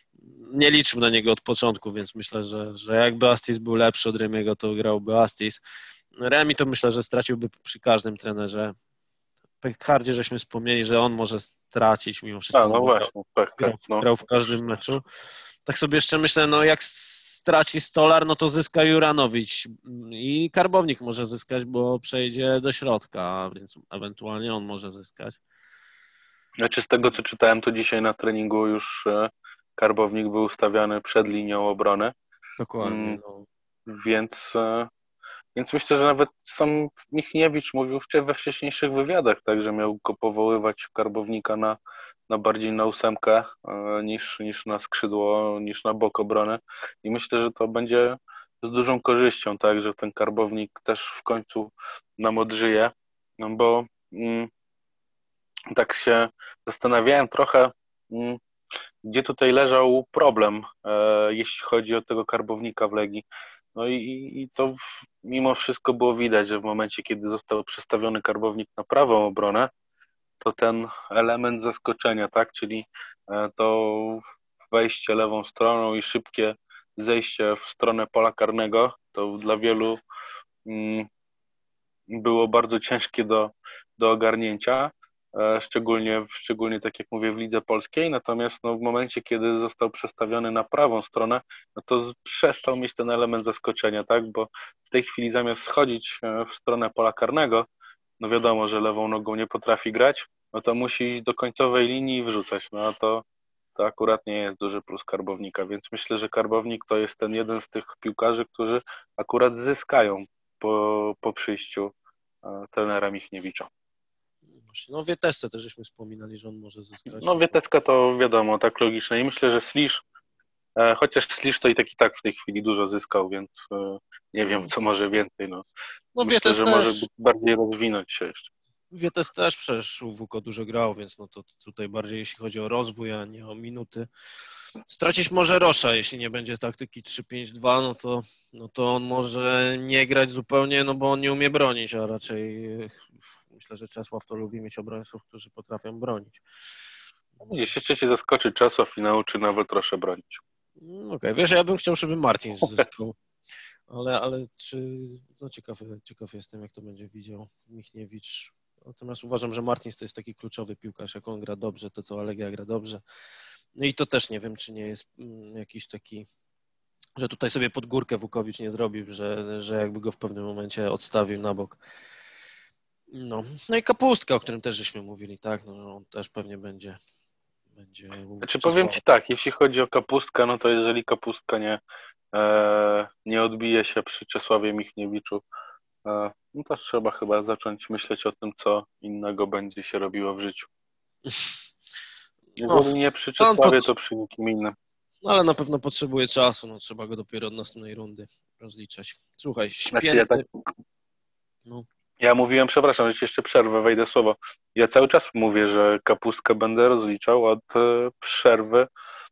nie liczył na niego od początku, więc myślę, że, że jakby Astis był lepszy od Remiego, to grałby Astis. Remi to myślę, że straciłby przy każdym trenerze. Pekardzie żeśmy wspomnieli, że on może stracić mimo wszystko. A, no właśnie, tak, grał, tak, no. grał w każdym meczu. Tak sobie jeszcze myślę, no jak straci Stolar, no to zyska Juranowicz i Karbownik może zyskać, bo przejdzie do środka, więc ewentualnie on może zyskać. Znaczy z tego, co czytałem, to dzisiaj na treningu już e, Karbownik był ustawiany przed linią obrony. Dokładnie. Mm. No. Więc, e, więc myślę, że nawet sam Michniewicz mówił we wcześniejszych wywiadach, tak, że miał go powoływać Karbownika na, na bardziej na ósemkę e, niż, niż na skrzydło, niż na bok obrony. I myślę, że to będzie z dużą korzyścią, tak, że ten Karbownik też w końcu nam odżyje, no bo mm, tak się zastanawiałem trochę, mm, gdzie tutaj leżał problem, e, jeśli chodzi o tego karbownika w Legii. No i, i to w, mimo wszystko było widać, że w momencie, kiedy został przestawiony karbownik na prawą obronę, to ten element zaskoczenia, tak, czyli e, to wejście lewą stroną i szybkie zejście w stronę pola karnego, to dla wielu mm, było bardzo ciężkie do, do ogarnięcia. E, szczególnie, szczególnie tak jak mówię w lidze polskiej, natomiast no, w momencie, kiedy został przestawiony na prawą stronę, no to przestał mieć ten element zaskoczenia, tak, bo w tej chwili zamiast schodzić e, w stronę pola karnego, no wiadomo, że lewą nogą nie potrafi grać, no to musi iść do końcowej linii i wrzucać, no a to, to akurat nie jest duży plus Karbownika, więc myślę, że Karbownik to jest ten jeden z tych piłkarzy, którzy akurat zyskają po, po przyjściu e, trenera Michniewicza. Właśnie. No Wietesce też żeśmy wspominali, że on może zyskać. No Wietecka to wiadomo, tak logiczne i myślę, że Slisz, e, chociaż Slisz to i tak i tak w tej chwili dużo zyskał, więc e, nie wiem, co może więcej. No. no myślę, Wietes że też, może bardziej rozwinąć się jeszcze. Wietes też przecież u Wuko dużo grał, więc no to tutaj bardziej jeśli chodzi o rozwój, a nie o minuty. Stracić może Rosza, jeśli nie będzie taktyki 3-5-2, no to, no to on może nie grać zupełnie, no bo on nie umie bronić, a raczej myślę, że Czesław to lubi mieć obrońców, którzy potrafią bronić. Widzisz, jeszcze cię zaskoczy Czesław i nauczy nawet proszę bronić. Mm, Okej, wiesz, ja bym chciał, żeby Martin zyskał, ale, ale czy, no ciekaw, ciekaw jestem, jak to będzie widział Michniewicz. Natomiast uważam, że Martins to jest taki kluczowy piłkarz, jak on gra dobrze, to co Legia gra dobrze. No i to też nie wiem, czy nie jest mm, jakiś taki, że tutaj sobie pod górkę Wukowicz nie zrobił, że, że jakby go w pewnym momencie odstawił na bok. No, no i Kapustka, o którym też żeśmy mówili, tak, no on też pewnie będzie będzie Znaczy powiem Ci tak, jeśli chodzi o kapustkę, no to jeżeli kapustka nie, e, nie odbije się przy Czesławie Michniewiczu, e, no to trzeba chyba zacząć myśleć o tym, co innego będzie się robiło w życiu. Jeżeli nie przy No, Czesławie, to przy nikim innym. No ale na pewno potrzebuje czasu, no trzeba go dopiero od następnej rundy rozliczać. Słuchaj, Znaczy, śpięty... ja, tak, No. Ja mówiłem, przepraszam, że ci jeszcze przerwę, wejdę słowo. Ja cały czas mówię, że kapustkę będę rozliczał od e, przerwy,